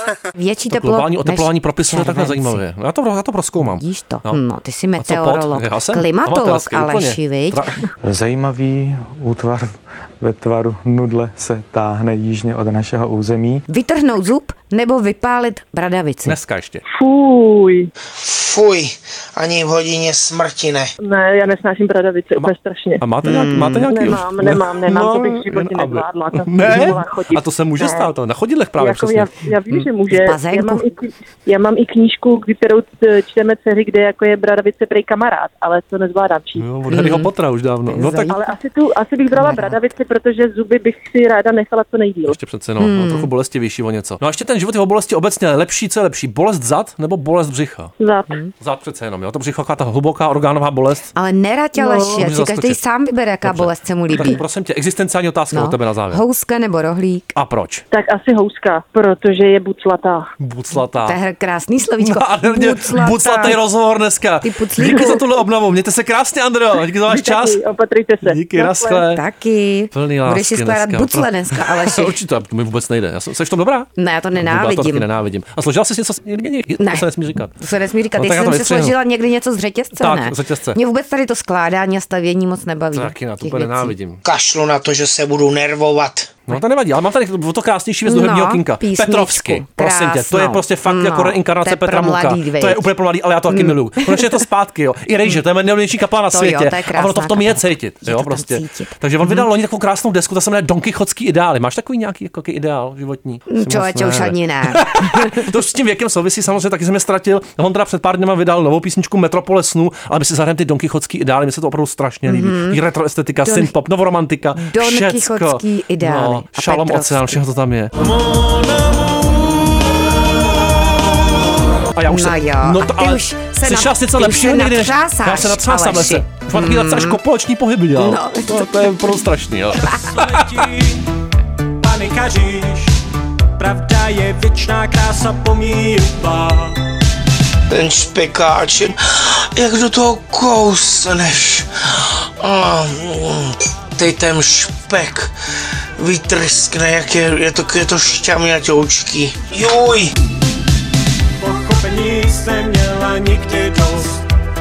Větší teplo Globální než oteplování propisuje takhle červenci. zajímavě. No, Já to, já to proskoumám. Vidíš to? No. No, no ty jsi A co pod? meteorolog, Já jsem klimatolog, amatérský, úplně. Aleši, viď? Tra- Zajímavý útvar ve tvaru nudle se táhne jižně od našeho území. Vytrhnout zub nebo vypálit bradavici? Dneska ještě. Fuj. Fuj, ani v hodině smrti ne. Ne, já nesnáším bradavice, úplně strašně. A máte, nějak, Hmm. máte nějaký Nemám, už? nemám, nemám, to bych v jen životě aby. nezvládla, to bych Ne? mohla chodit. A to se může Ne. stát, ale na chodidlech právě jako přesně. Hmm. já, já vím, že může. Z Já bazénku. mám, i, kni- já mám i knížku, kterou t- čteme dceři, kde jako je Bradavice prej kamarád, ale to nezvládám číst. Jo, No, od Hmm. Harryho Pottera už dávno. No tak Ale asi, tu, asi bych brala Kamarád. Bradavici, protože zuby bych si ráda nechala co nejdíl. ještě přece no, Hmm. no, trochu bolestivější o něco. No a ještě ten život je o bolesti obecně lepší, co je lepší? Bolest zad nebo bolest břicha? Zad. Zad přece jenom, jo. To břicho je taková ta hluboká orgánová bolest. Ale nerad tě Aleši, No, Můžu ať si zaskočit. každý sám vybere, jaká Dobře. bolest se mu Tak líbí. No. prosím tě, existenciální otázka od tebe na závěr. Houska nebo rohlík? A proč? Tak asi houska, protože je buclatá. Buclatá. To je krásný slovíčko. Nádherně Buclatá. buclatý rozhovor dneska. Ty puclíku. Díky za tuhle obnovu, mějte se krásně, Andro. Díky za váš čas. Opatrujte se. Díky, Naschle. naschle. Taky. To plný lásky Budeš si skládat dneska. bucle dneska, Aleši. Určitě, to mi vůbec nejde. Já jsem, seš v tom dobrá? Ne, já to Já to taky nenávidím. nenávidím. A složila jsi si něco? s- Ne, ne, Ne. to se nesmí říkat. To se nesmí říkat, No, no, tak já jestli to jsem si vystřihnu. složila někdy něco z řetězce, Tak, ne? z řetězce. Mě vůbec tady to skládání a stavění moc nebaví. Taky na to těch úplně věcí. nenávidím. Kašlu na to, že se budu nervovat. No to nevadí, ale mám tady o to krásnější věc do No, herního kinka. písničku, Petrovsky, prosím tě, to je krásnou. prostě fakt No, jako to reinkarnace je pro Petra Muka. mladý, viď? To je úplně pro mladý, ale já to taky miluju. Konečně je to zpátky, jo. I Rejže, to je moje nejlepší kapela na To jo, světě. to je a ono to krásná v tom je kapela. cítit, Je jo, to tam prostě. cítit. Mhm. Takže on vydal loni takovou krásnou desku, ta se jmenuje Don Kichotský ideály. Máš takový nějaký jako jaký ideál životní? No, Si moc Člověče, už ne. ani ne. to s tím věkem souvisí, samozřejmě taky jsem je ztratil. Hontra před pár dněma vydal novou písničku Metropole snů, ale my si zahrajeme ty donkýchotský ideály, mi se to opravdu strašně líbí. Mm-hmm. Retro estetika, Mhm. Don- synth pop, novoromantika, Don všecko. Kichotský ideály No, a šalom Petrovský. oceán, všechno to tam je. A já už No se, jo, a ty ale už se slyšela nad- jsi něco ty už lepšího se někdy, než natřásáš, já se natřásám, Aleši. Lesi. Už mám takový mm. až kopoleční pohyby dělal. No. To, to, je opravdu strašný, jo. panikaříš, pravda je věčná krása pomíjivá. Ten špekáč, jak do toho kousneš. A, mm, Teď ten špek vytrskne, jak je, je to, je to šťamňatoučký. Juj! Pochopení jsi měla nikdy dost,